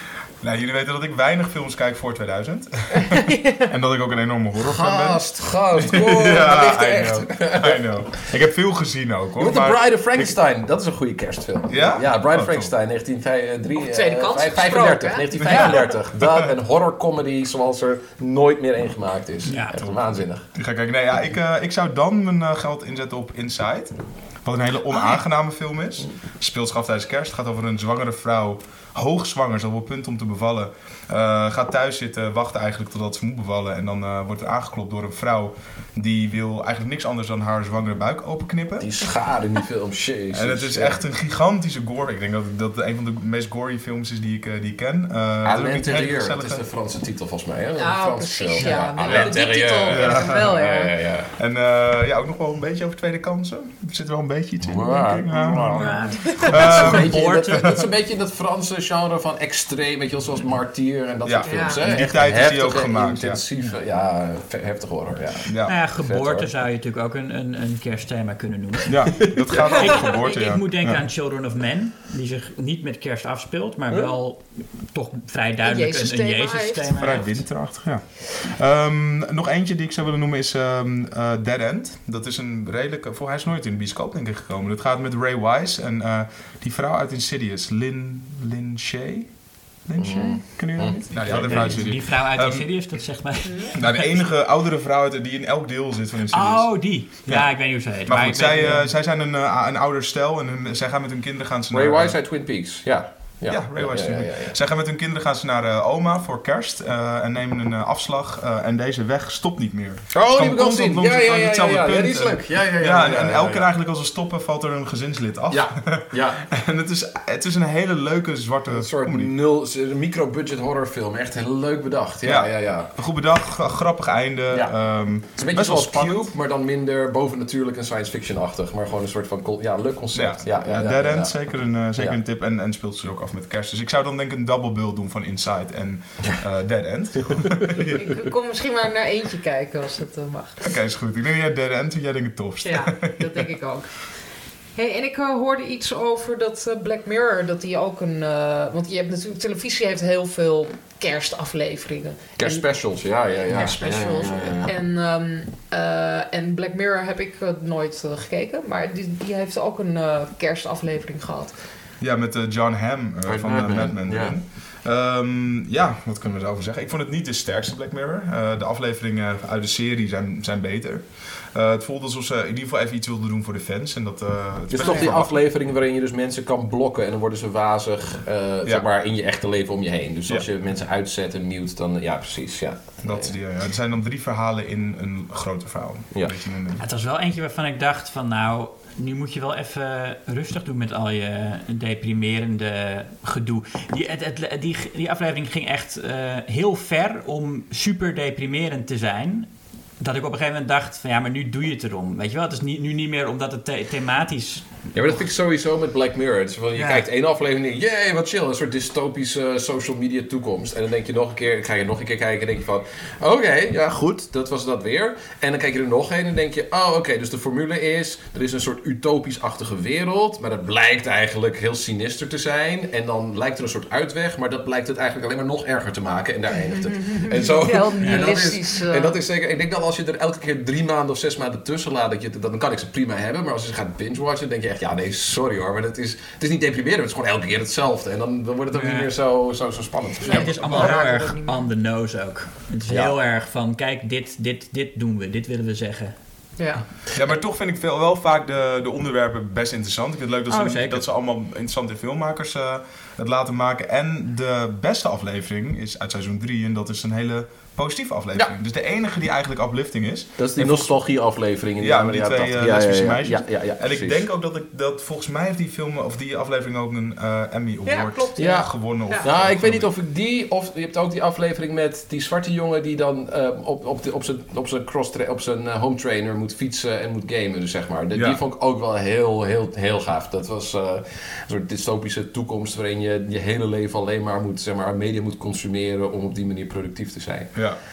Nou, jullie weten dat ik weinig films kijk voor 2000. en dat ik ook een enorme horrorfan ben. Gast, gast, dat ligt er I echt. know, I know. Ik heb veel gezien ook Je hoor. The Bride of Frankenstein, dat is een goede kerstfilm. Ja? Ja, Bride Oh, of Frankenstein, 1935. Op de tweede kant 35, gesproken, hè? 1935. Dat, een horrorcomedy zoals er nooit meer één gemaakt is. Ja, Echt waanzinnig. Ik ga kijken. Nee, ja, ik, eh, ik zou dan mijn eh, geld inzetten op Inside. Wat een hele onaangename film is. Speelt zich af tijdens kerst. Het gaat over een zwangere vrouw. Hoogzwanger, zo op het punt om te bevallen. Eh, gaat thuis zitten, wacht eigenlijk totdat ze moet bevallen. En dan eh, wordt er aangeklopt door een vrouw. Die wil eigenlijk niks anders dan haar zwangere buik openknippen. Die schade in die film, jezus. En het is echt een gigantische gore. Ik denk dat dat een van de meest gory films is die ik, eh, die ik ken. Uh, À l'intérieur, dat is de Franse titel volgens mij. Hè? Een Franse precies, film. ja. Ja. ja, ja, ja. En eh, ja, ook nog wel een beetje over tweede kansen. Er zit wel een beetje iets in, Ja. denk ik. Ja. Ja. Ehm, dat, Geboorte. dat is een beetje in dat Franse genre van extreem, weet je wel, zoals Martyr en dat Ja. soort films. Ja. Hè? In die tijd is die ook gemaakt, ja. Intensieve, ja, heftig horror, ja. ja. Nou ja, geboorte zou je natuurlijk ook een, een, een kerstthema kunnen noemen. ja, dat gaat over geboorte, ik, ja. ik moet denken Ja. aan Children of Men, die zich niet met kerst afspeelt, maar wel toch vrij duidelijk een, Jezus-thema Jezus heeft. thema Vrij winterachtig, ja. Ehm, nog eentje die ik zou willen noemen is ehm, eh, Dead End. Dat is een redelijke... Voor hij is nooit in de bioscoop denk ik gekomen. Dat gaat met Ray Wise en eh, die vrouw uit Insidious. Lynn... Lynn Shay? Lynn Shay? Mm. Jullie dat niet? Nou, die vrouw uit die, vrouw uit Ehm, Insidious, dat zegt mij... Nou, de enige oudere vrouw uit, die in elk deel zit van Insidious. Oh, die. Ja, Ja. ik weet niet hoe ze heet. Maar ik goed, zij, eh, zij zijn een, eh, een ouder stel en hun, zij gaan met hun kinderen gaan ze Ray naar... Wise uit Twin Peaks, ja. Ja, Ray Wise. ja, Ja, ja, ja, ja. Zij gaan met hun kinderen gaan ze naar eh, oma voor kerst eh, en nemen een eh, afslag. eh, en deze weg stopt niet meer. Oh, die heb ik al gezien. Ja, het- ja, ja, hetzelfde ja, die is leuk. Ja, ja, ja. Ja, en, ja, en ja, elke ja. keer eigenlijk als ze stoppen valt er een gezinslid af. Ja, ja. En het is, het is een hele leuke zwarte Een soort comedy. nul, een micro-budget horrorfilm. Echt heel leuk bedacht. Ja, ja, Ja. ja. Een goed bedacht, gra- grappig einde. Ja. ehm, Het is een beetje zoals spannend. Cube, maar dan minder bovennatuurlijk en science fiction-achtig. Maar gewoon een soort van, ja, leuk concept. Ja, ja, ja, Dead ja, End, ja. zeker, een, zeker Ja. een tip. En, en speelt ze ook af met kerst. Dus ik zou dan denk ik een double bill doen van Inside en eh, Dead End. Oké, Ik kom misschien maar naar eentje kijken als het eh, mag. is goed. Ik denk dat jij Dead End, jij denkt het tofst. Ja, dat denk ik ook. Hey, en ik eh, hoorde iets over dat Black Mirror, dat die ook een... eh, want je hebt natuurlijk, televisie heeft heel veel kerstafleveringen. Kerstspecials, ja, ja, ja. Kerstspecials. Ja, ja, ja, ja. En, ehm, eh, en Black Mirror heb ik nooit gekeken, maar die, die heeft ook een kerstaflevering gehad. Ja, met eh, John Hamm eh, van Mad Mad Men, ja. erin. Ehm, ja, wat kunnen we erover zeggen? Ik vond het niet de sterkste Black Mirror. Eh, de afleveringen uit de serie zijn, zijn beter. Eh, het voelde alsof ze in ieder geval even iets wilden doen voor de fans. En dat, eh, het is best toch die aflevering waarin je dus mensen kan blokken en dan worden ze wazig eh, zeg maar, in je echte leven om je heen. Dus als Ja. je mensen uitzet en mute, dan ja, precies. Ja. Dat, die, ja, er zijn dan drie verhalen in een grote verhaal. Ja. Een beetje een- Het was wel eentje waarvan ik dacht van nou, nu moet je wel even rustig doen met al je deprimerende gedoe. Die, het, die, die aflevering ging echt eh, heel ver om super deprimerend te zijn. Dat ik op een gegeven moment dacht van ja, maar nu doe je het erom. Weet je wel, het is niet, nu niet meer omdat het the- thematisch... Ja, maar dat vind ik sowieso met Black Mirror. Het is van, je Ja. kijkt één aflevering en denk je, jee, wat chill. Een soort dystopische social media toekomst. En dan denk je nog een keer, ik ga je nog een keer kijken en denk je van... Oké, ja goed, dat was dat weer. En dan kijk je er nog een en denk je... Oh, oké, dus de formule is... Er is een soort utopisch-achtige wereld. Maar dat blijkt eigenlijk heel sinister te zijn. En dan lijkt er een soort uitweg. Maar dat blijkt het eigenlijk alleen maar nog erger te maken. En daar eindigt het. En zo... Heel En dat, is, eh. en dat is zeker. Ik denk dat als je er elke keer drie maanden of zes maanden tussen laat, dat je, dan kan ik ze prima hebben. Maar als je ze gaat binge-watchen, denk je echt, ja, nee, sorry hoor. Maar dat is, het is niet deprimerend, het is gewoon elke keer hetzelfde. En dan, dan wordt het ook Ja. niet meer zo, zo, zo spannend. Nee, het is allemaal heel erg on the nose ook. Het is Ja. heel erg van kijk, dit, dit, dit doen we, dit willen we zeggen. ja. Ja, maar toch vind ik veel, wel vaak de, de onderwerpen best interessant. Ik vind het leuk dat, Oh, ze, zeker. dat ze allemaal interessante filmmakers eh, het laten maken. En de beste aflevering is uit seizoen 3 en dat is een hele positieve aflevering. Dus de enige die eigenlijk uplifting is. Dat is die nostalgie-aflevering in de Ja, jaren met die twee, 80. eh, lesbische ja, meisjes. Ja, ja, ja, en ik denk ook dat ik dat volgens mij heeft die film of die aflevering ook een eh, Emmy Ja, Award klopt. Ja. gewonnen. Of, Nou, ik weet niet of ik die, of je hebt ook die aflevering met die zwarte jongen die dan eh, op, op, de, op zijn, op zijn, cross op zijn home trainer moet fietsen en moet gamen, dus zeg maar. De- Ja. Die vond ik ook wel heel, heel, heel gaaf. Dat was eh, een soort dystopische toekomst waarin je je hele leven alleen maar, moet, zeg maar media moet consumeren om op die manier productief te zijn. Ja.